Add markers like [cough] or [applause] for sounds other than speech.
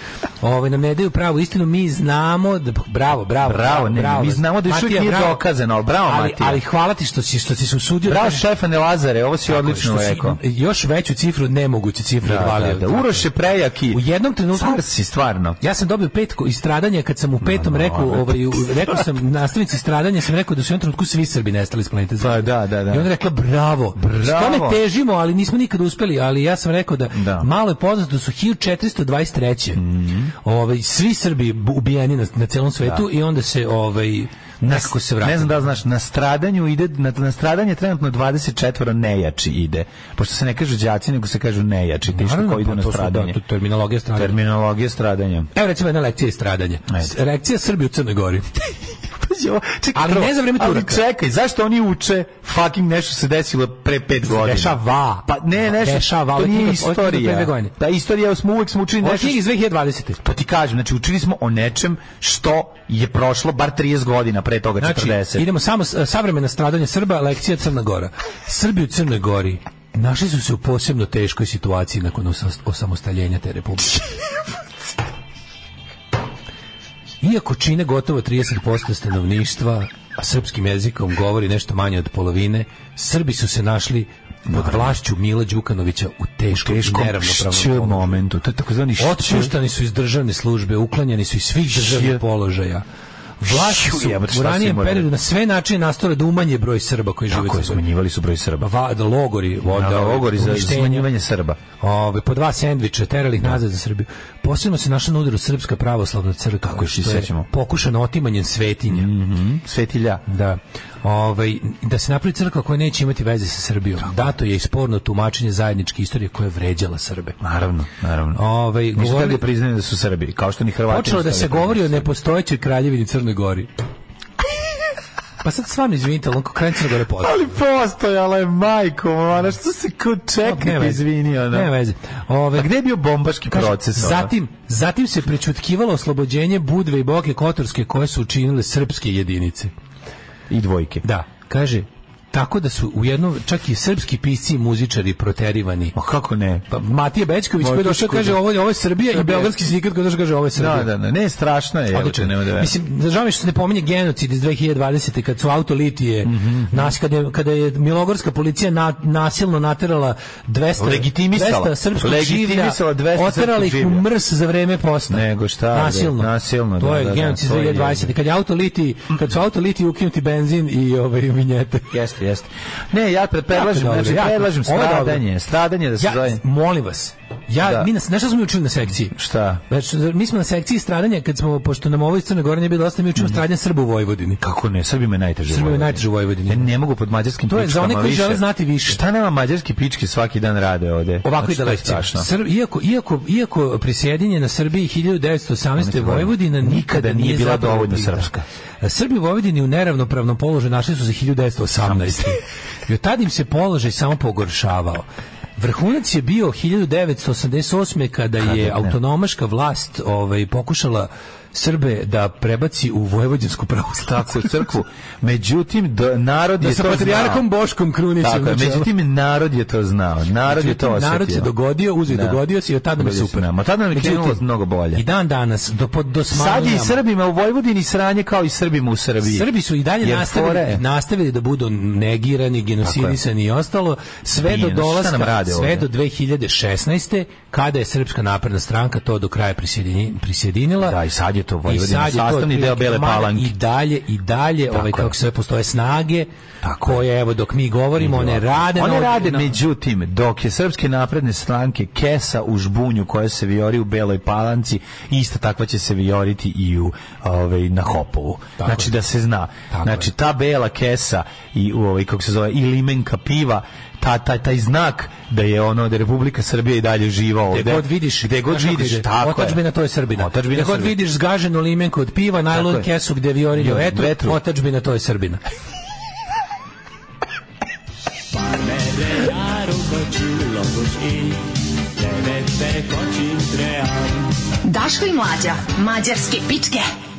ovaj nam ne daju pravu istinu mi znamo da bravo bravo Bravo, ne, mi znamo znamo da još Matija, uvijek nije bravo. dokazano, ali bravo ali, Matija. Ali hvala ti što si, što si se usudio. bravo kažeš- Štefane Lazare, ovo si Tako je, odlično što si rekao. Još veću cifru, nemoguću cifru Da, da, odvalio. da. Uroš je prejak i... U jednom trenutku Car si, stvarno. ja sam dobio pet ko- i stradanja kad sam u petom no, rekao, opet. ovaj, u- rekao sam nastavnici stradanja, sam rekao da su u jednom trenutku svi Srbi nestali s planete Zemlje. Pa, da, da, da. I ona je rekla bravo. Bravo. Tome težimo, ali nismo nikad uspeli, ali ja sam rekao da, Da. Mhm. malo je poznato da su 1423. ovaj, svi Srbi bu- ubijeni na, na celom svetu i onda se ovaj, nekako se vrati. Ne znam da li znaš, na stradanju ide, na, na stradanje trenutno 24 nejači ide. Pošto se ne kažu đaci, nego se kažu nejači, ti što Naravno, koji idu pa na to su, da, stradanje. to je terminologija stradanja. Terminologija [laughs] stradanja. Evo recimo jedna lekcija iz stradanja. Ajde. S- Reakcija Srbi u Crnoj [laughs] Gori. Pazi ovo, čekaj, Ali prvo, ne za vreme ali Turaka. čekaj, zašto oni uče fucking nešto se desilo pre pet godina? dešava. Pa ne, nešto. Dešava, ali to nije knjiga- ovo je knjiga od pre dve istorija. godine. Da, istorija smo uvek smo učili Ovo je nešto. knjiga iz 2020. To ti kažem, znači učili smo o nečem što je prošlo bar 30 godina pre toga 40. Znači, idemo samo s- savremena stradanja Srba, lekcija Crna Gora. Srbi u Crnoj Gori našli su se u posebno teškoj situaciji nakon osa- osamostaljenja te [laughs] republike. Iako čine gotovo 30% stanovništva, a srpskim jezikom govori nešto manje od polovine, Srbi su se našli pod vlašću Mila Đukanovića u teškom, teškom i neravnopravnom šć položaju. momentu. To je takozvani šć. Otpuštani su iz državne službe, uklanjani su iz svih Šije. državnih položaja. Vlasti Šiu, su jebote, šta u su ranijem imali? periodu na sve načine nastojale da umanje broj Srba koji žive u Tako je, Crnoj Gori. smanjivali su broj Srba. Va, da logori, voda, Da, logori za uništenja. smanjivanje Srba. Ove, po dva sendviča, terali ih nazad za Srbiju. Posebno se našla na udaru Srpska pravoslavna crkva. Kako je, Mhm. što se sećamo. Pokušano otimanjem svetinja. Svetilja. Da. Ovaj, da se napravi crkva koja neće imati veze sa Srbijom. Dato je i sporno tumačenje zajedničke istorije koja je vređala Srbe. Naravno, naravno. Ovaj, Nisu govorili- hteli da priznaju da su Srbi, kao što ni Hrvati. Počelo nisu da se hteli govori o priznaju. nepostojećoj kraljevini Crnoj Gori. Pa sad stvarno izvinite, ali onko kralj Crne Gore postoji. Ali postojala je majko, ona što se kao Ne čekaj, veze. izvini, ona. Ne veze. Ove, A gde je bio bombaški kaže, [laughs] proces? ono? Zatim, zatim se prećutkivalo oslobođenje Budve i Boke Kotorske koje su učinile srpske jedinice. I dvojke. Da, kaže, tako da su u jednom, čak i srpski pisci i muzičari proterivani. Ma kako ne? Pa Matija Bećković koji je došao Vojtuško, kaže da. ovo, je- ovo je Srbija i beogradski sindikat koji je došao kaže ovo je Srbija. Da, da, da, ne, strašno je, evo te, Odlično. nema da veruješ. Mislim, žao mi je što se ne pominje genocid iz 2020. kad su autolitije, Mhm. nas, kada, je, kada je Milogorska policija na, nasilno naterala 200, Legitimisala. 200 srpskog življa, Legitimisala 200 oterala ih srpskog u življa. mrs za vreme posta. Nego šta, bre, Nasilno. nasilno, to da, je da, da, genocid to je 2020. Kad, je autoliti, kad su autoliti ukinuti benzin i ove, vinjete. Jeste, jeste. Ne, ja pre- predlažem, dobro, znači, jako predlažem dobro. Ovo je dobro. stradanje, stradanje da se Ja, zove... molim vas, ja, Da. mi nas, znaš šta smo mi učili na sekciji? Šta? Znači, mi smo na sekciji stradanja, kad smo, pošto nam ovo iz Crne Gore nije bilo dosta, mi učimo stradanje Srba u Vojvodini. Mhm. Kako ne, Srbima je najteže. u Srbima je Vojvodini. E, najteže u Vojvodini. Ja ne mogu pod mađarskim To je za pičkama one koji više. žele znati više. Šta nama mađarski pički svaki dan rade ovde? Ovako Znači, ide to je lekcija. strašno. Sr- iako, iako, iako prisjedinjena Srbiji 1918. Vojvodina nikada nije bila zapravo dovoljno bila. srpska. Srbi u Vojvodini u neravnopravnom položaju našli su se 1918. [laughs] I od tada im se položaj samo pogoršavao. Vrhunac je bio 1988. kada je autonomaška vlast ovaj, pokušala Srbe da prebaci u Vojvodinsku pravoslavnu Tako, crkvu. Međutim, do- narod Da je sa to patrijarkom znao. Boškom Krunićem. Tako, je, znači, ono- međutim, narod je to znao. Narod je to Međutim, osjetio. Narod se dogodio, uzeo i Da. dogodio se i od tada nam je Dogodio se super. nama. Od tada nam je Međutim, krenulo mnogo bolje. I dan danas, do, pod- do smanjenja. Sad je i Srbima u Vojvodini sranje kao i Srbima u Srbiji. Srbi su i dalje Jer fora nastavili, je- nastavili da budu negirani, genocidisani i ostalo, sve Bine, do šta nam dolaska, rade ovde? sve do 2016. kada je Srpska napredna stranka to do kraja prisjedini- prisjedinila. Da, i sad je to Vojvodina, I sad je to sastavni deo otprilike Bele mada Palanke. I dalje, i dalje, ovaj, je. kako sve postoje snage, koje, evo, dok mi govorimo, one rade. One na- rade, na- međutim, dok je srpske napredne stranke kesa u žbunju koja se vijori u Beloj Palanci, ista takva će se vijoriti i u, ovaj, na Hopovu. znači, je. da se zna. Tako znači, je. ta bela kesa i, ovaj, kako se zove, i limenka piva, ta, taj, taj znak da je ono da je Republika Srbija i dalje živa ovde. Gde god vidiš, gde god znaš kako vidiš, ide, tako je. Otadžbina to je Srbina. Otadžbina Gde god Srbija. vidiš zgaženu limenku od piva, Tako najlon je. kesu gde viori do Jo, vetru, vetru. otadžbina to je Srbina. Daško i Mlađa, mađarske pičke.